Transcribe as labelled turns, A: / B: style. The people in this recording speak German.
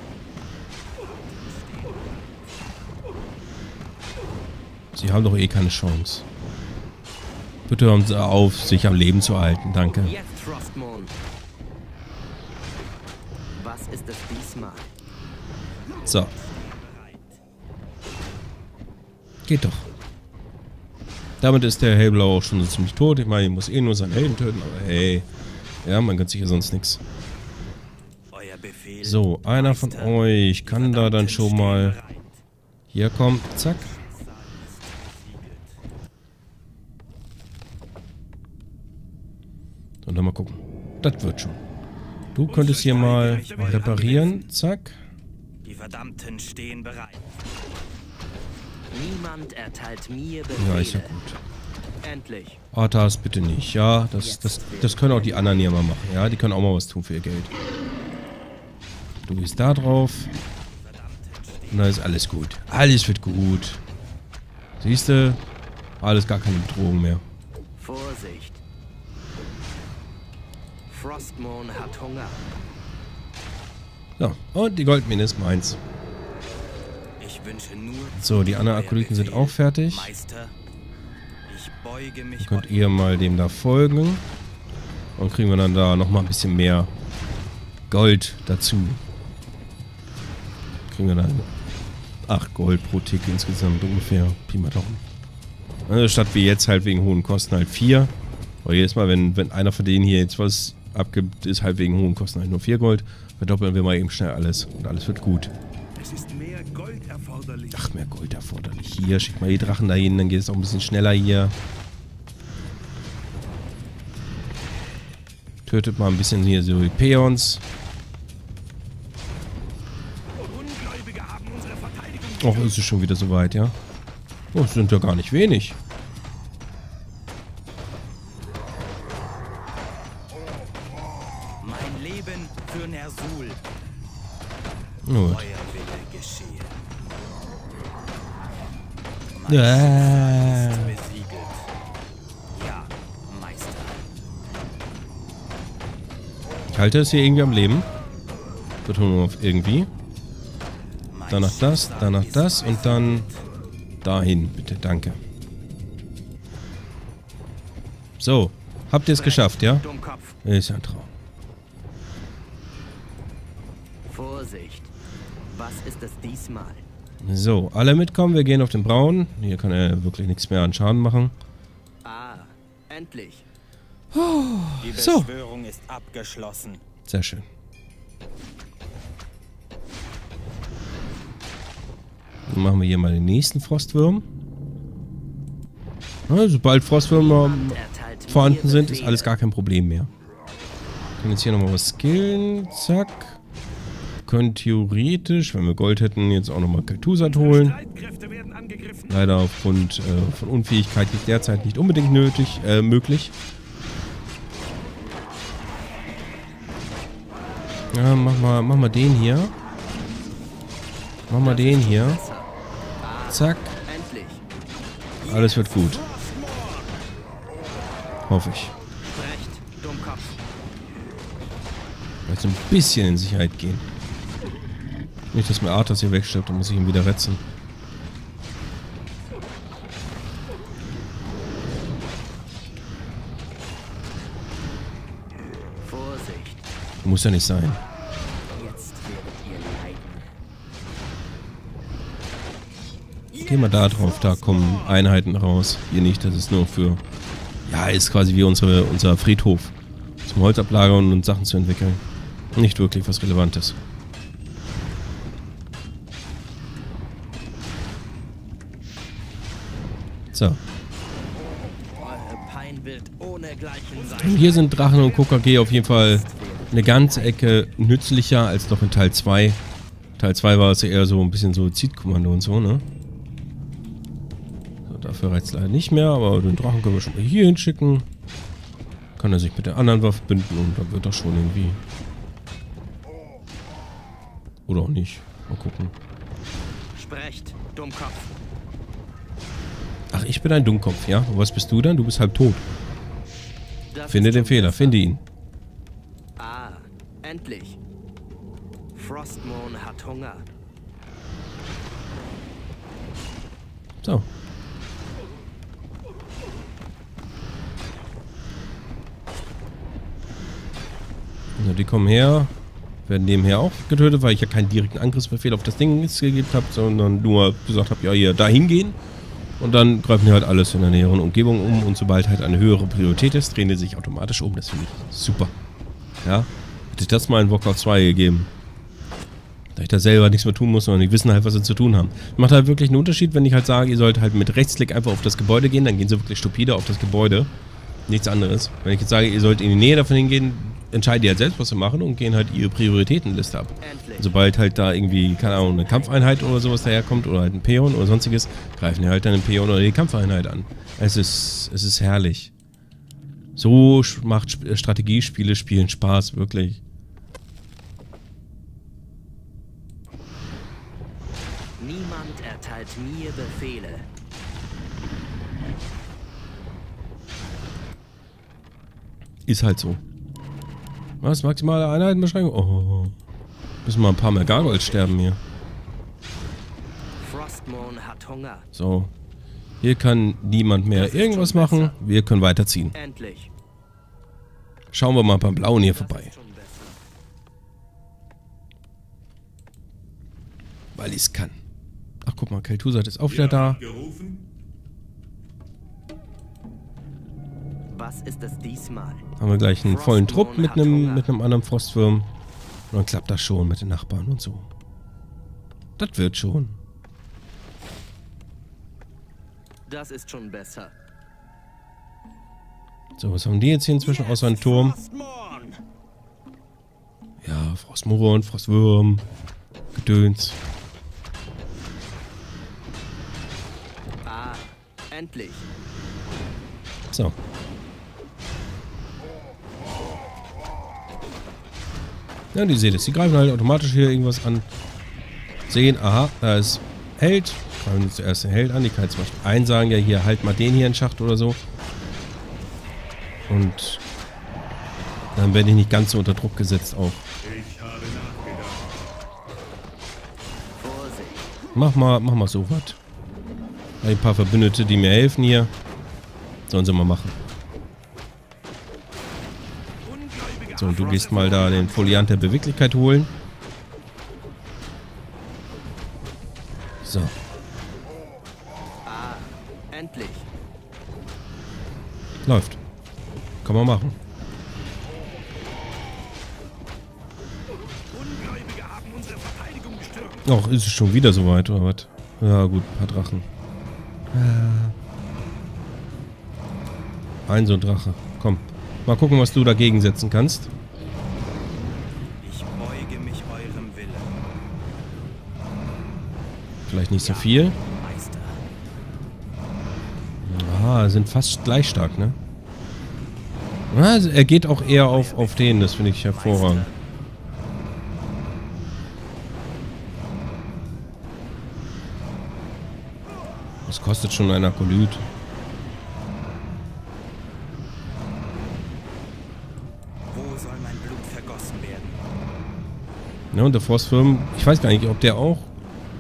A: Sie haben doch eh keine Chance. Bitte hören Sie auf, sich am Leben zu halten. Danke.
B: Jetzt, Frostmoon. Was ist es diesmal?
A: So. Geht doch. Damit ist der Hellblau auch schon so ziemlich tot. Ich meine, ich muss eh nur seinen Helden töten, aber hey. Ja, man gönnt sich ja sonst nichts. So, einer von euch kann da dann schon mal hier kommen. Zack. Und dann mal gucken. Das wird schon. Du könntest hier mal reparieren. Zack.
C: Die Verdammten stehen bereit.
B: Niemand erteilt mir Befehle.
A: Ja, ist ja gut.
B: Endlich.
A: Arthas bitte nicht. Ja, das, das, das können auch die anderen hier mal machen. Ja, die können auch mal was tun für ihr Geld. Du gehst da drauf. Und dann ist alles gut. Alles wird gut. Siehst du? Alles gar keine Bedrohung mehr.
B: Vorsicht. Frostmoon hat Hunger.
A: So, und die Goldmine ist meins.
C: Ich wünsche nur.
A: So, die anderen
C: euer
A: Akolyten sind auch fertig.
C: Meister.
A: Könnt
C: euch.
A: ihr mal dem da folgen. Und kriegen wir dann da nochmal ein bisschen mehr Gold dazu. Kriegen wir dann 8 Gold pro Tick insgesamt ungefähr. Pi mal Daumen. Also statt wie jetzt halt wegen hohen Kosten halt 4. Aber jedes Mal, wenn, wenn einer von denen hier jetzt was abgibt, ist halt wegen hohen Kosten halt nur 4 Gold. Verdoppeln wir mal eben schnell alles. Und alles wird gut.
D: Ist mehr Gold erforderlich.
A: Ach, mehr Gold erforderlich. Hier, schick mal die Drachen dahin, dann geht es auch ein bisschen schneller hier. Tötet mal ein bisschen hier so die Peons. Och, ist es schon wieder soweit, ja? Oh, es sind ja gar nicht wenig.
C: Ja.
A: Ich halte es hier irgendwie am Leben. Betonung auf irgendwie. Danach das, danach das und dann dahin, bitte, danke. So, habt ihr es geschafft, ja? Ist ja ein Traum.
B: Vorsicht. Was ist es diesmal?
A: So, alle mitkommen, wir gehen auf den Braun. Hier kann er wirklich nichts mehr an Schaden machen.
B: Ah, endlich.
C: Die
A: So.
C: Beschwörung ist abgeschlossen.
A: Sehr schön. Dann machen wir hier mal den nächsten Frostwurm. Ja, sobald Frostwürmer vorhanden sind, ist alles gar kein Problem mehr. Können jetzt hier nochmal was skillen. Zack. Können theoretisch, wenn wir Gold hätten, jetzt auch nochmal Kel'Thuzad holen. Leider aufgrund äh, von Unfähigkeit nicht derzeit nicht unbedingt nötig, äh, möglich. Ja, mach mal, mach mal den hier. Mach mal den hier. Zack. Alles wird gut. Hoffe ich. So ein bisschen in Sicherheit gehen. Nicht, dass mir Arthas hier wegstirbt, dann muss ich ihn wieder retzen.
B: Vorsicht.
A: Muss ja nicht sein.
B: Jetzt werdet ihr leiden.
A: Geh mal da drauf, da kommen Einheiten raus. Hier nicht, das ist nur für... Ja, ist quasi wie unsere, unser Friedhof. Zum Holzablagern und Sachen zu entwickeln. Nicht wirklich was Relevantes. So. Und
B: sein.
A: hier sind Drachen und KKG auf jeden Fall eine ganze Ecke nützlicher als noch in Teil 2. Teil 2 war es ja eher so ein bisschen so Zeitkommando und so, ne? So, dafür reizt leider nicht mehr, aber den Drachen können wir schon mal hier hinschicken. Kann er sich mit der anderen Waffe binden und dann wird das schon irgendwie. Oder auch nicht. Mal gucken.
B: Sprecht. Dummkopf.
A: Ich bin ein Dummkopf, ja? Und was bist du dann? Du bist halb tot.
B: Das
A: Finde den Fehler, finde ihn.
B: Ah, Endlich. Frostmourne hat Hunger.
A: So. Also die kommen her, werden nebenher auch getötet, weil ich ja keinen direkten Angriffsbefehl auf das Ding gegeben habe, sondern nur gesagt habe, ja, hier dahin gehen. Und dann greifen die halt alles in der näheren Umgebung um und sobald halt eine höhere Priorität ist, drehen die sich automatisch um. Das finde ich super. Ja. Hätte ich das mal in Warcraft 2 gegeben. Da ich da selber nichts mehr tun muss, sondern die wissen halt, was sie zu tun haben. Macht halt wirklich einen Unterschied, wenn ich halt sage, ihr sollt halt mit Rechtsklick einfach auf das Gebäude gehen, dann gehen sie wirklich stupide auf das Gebäude. Nichts anderes. Wenn ich jetzt sage, ihr sollt in die Nähe davon hingehen, entscheiden die halt selbst, was sie machen und gehen halt ihre Prioritätenliste ab. Sobald halt da irgendwie, keine Ahnung, eine Kampfeinheit oder sowas daherkommt oder halt ein Peon oder sonstiges, greifen die halt dann den Peon oder die Kampfeinheit an. Es ist, es ist herrlich. So macht Sp- Strategiespiele spielen Spaß, wirklich.
B: Niemand erteilt mir Befehle.
A: Ist halt so. Was? Maximale Einheitenbeschränkung? Oh. Müssen mal ein paar mehr Gargoyles sterben hier.
B: Frostmourne hat Hunger.
A: So. Hier kann niemand mehr irgendwas machen. Wir können weiterziehen.
B: Endlich.
A: Schauen wir mal beim Blauen hier vorbei. Weil ich es kann. Ach, guck mal, Kel'Thuzad ist auch wieder da.
D: Gerufen?
B: Was ist es diesmal?
A: Haben wir gleich einen vollen Trupp mit einem mit einem anderen Frostwurm. Und dann klappt das schon mit den Nachbarn und so. Das wird schon.
B: Das ist schon besser.
A: So, was haben die jetzt hier inzwischen außer einem Turm? Ja, Frostmoron, Frostwurm, Gedöns.
B: Ah, endlich.
A: So. Ja, die seht es. Die greifen halt automatisch hier irgendwas an. Sehen, aha, da ist Held. Greifen zuerst den Held an. Die kann jetzt zum Beispiel einsagen, ja hier, halt mal den hier in Schacht oder so. Und dann werde ich nicht ganz so unter Druck gesetzt auch. Mach mal, mach mal so was. Ein paar Verbündete, die mir helfen hier. Sollen sie mal machen. So, und du gehst mal da den Foliant der Beweglichkeit holen. So.
B: Ah, endlich.
A: Läuft. Kann man machen.
D: Ungläubige haben unsere Verteidigung gestürmt.
A: Ach, ist es schon wieder soweit, oder was? Ja, gut, ein paar Drachen. Ein so ein Drache. Komm. Mal gucken, was du dagegen setzen kannst. Vielleicht nicht so viel. Aha, sind fast gleich stark, ne? Also, er geht auch eher auf, auf den, das finde ich hervorragend. Das kostet schon ein Akolyt. Ja, und der Frostwurm, ich weiß gar nicht, ob der auch